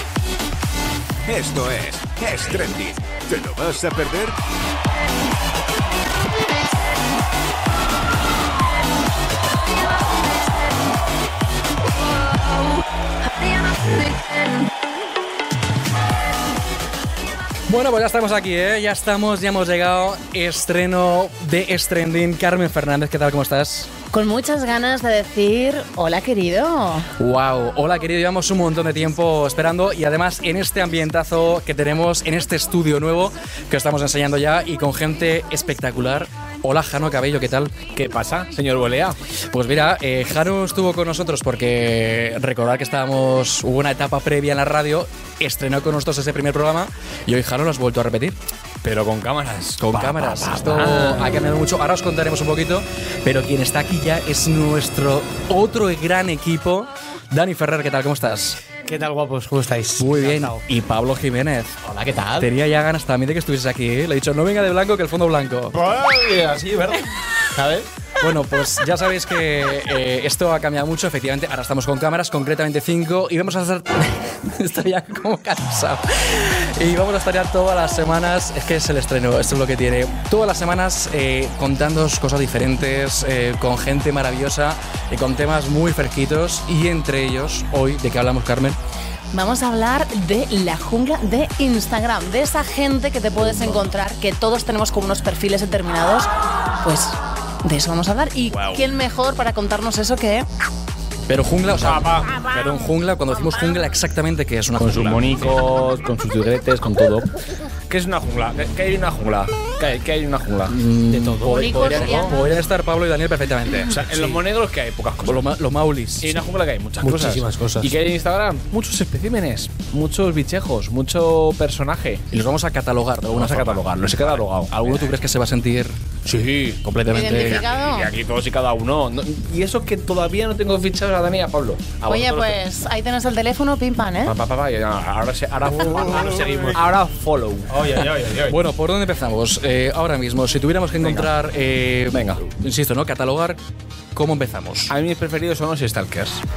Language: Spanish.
Esto es Es Trending. ¿Te lo vas a perder? Bueno, pues ya estamos aquí, ¿eh? Ya estamos, ya hemos llegado. Estreno de Estrending. Carmen Fernández, ¿qué tal? ¿Cómo estás? Con muchas ganas de decir, hola querido. Wow, hola querido, llevamos un montón de tiempo esperando y además en este ambientazo que tenemos, en este estudio nuevo que estamos enseñando ya y con gente espectacular. Hola Jano Cabello, ¿qué tal? ¿Qué pasa, señor Bolea? Pues mira, eh, Jano estuvo con nosotros porque recordar que estábamos, hubo una etapa previa en la radio, estrenó con nosotros ese primer programa y hoy Jano lo has vuelto a repetir. Pero con cámaras. Con cámaras. Esto ha cambiado mucho. Ahora os contaremos un poquito. Pero quien está aquí ya es nuestro otro gran equipo. Dani Ferrer, ¿qué tal? ¿Cómo estás? ¿Qué tal, guapos? ¿Cómo estáis? Muy bien. Encantado. Y Pablo Jiménez. Hola, ¿qué tal? Tenía ya ganas también de que estuvieses aquí. ¿eh? Le he dicho, no venga de blanco, que el fondo blanco. Así, ¿verdad? ¿Sabes? Bueno, pues ya sabéis que eh, esto ha cambiado mucho, efectivamente. Ahora estamos con cámaras, concretamente 5, y vamos a estar. Estoy ya como cansado. Y vamos a estar ya todas las semanas. Es que es el estreno, esto es lo que tiene. Todas las semanas eh, contándoos cosas diferentes, eh, con gente maravillosa y con temas muy fresquitos. Y entre ellos, hoy, ¿de qué hablamos, Carmen? Vamos a hablar de la jungla de Instagram, de esa gente que te puedes encontrar, que todos tenemos como unos perfiles determinados. Pues de eso vamos a hablar. ¿Y quién mejor para contarnos eso que Pero jungla, o sea. Pero un jungla, cuando decimos jungla, exactamente qué es una Con sus jungla. monicos, con sus tigretes, con todo. ¿Qué es una jungla? ¿Qué- ¿Qué hay en una jungla? ¿Qué hay, qué hay en una jungla? De todo. Monicos Podrían, y algo? podrían estar Pablo y Daniel perfectamente. O sea, en los monegros que hay pocas cosas. Los, ma- los maulis. Y en una jungla que hay muchas Muchísimas cosas. ¿Y qué hay en Instagram? Muchos especímenes, muchos bichejos, mucho personaje. Y los vamos a catalogar. de alguna Vamos a forma. catalogar, los he catalogado. ¿Alguno tú crees que se va a sentir Sí, completamente? identificado? Y aquí todos y cada uno. No- y eso que todavía no tengo fichados a Dani y a Pablo. A Oye, vosotros los pues ahí tenés el teléfono, pim pam, ¿eh? tengo. Pa, pa, pa, pa, y ahora, se- ahora, ahora seguimos. Ahora follow. Oye, oye, oye, oye. Bueno, ¿por dónde empezamos? Eh, ahora mismo, si tuviéramos que encontrar. eh, Venga. Insisto, ¿no? Catalogar. ¿Cómo empezamos? A mí mis preferidos son los stalkers.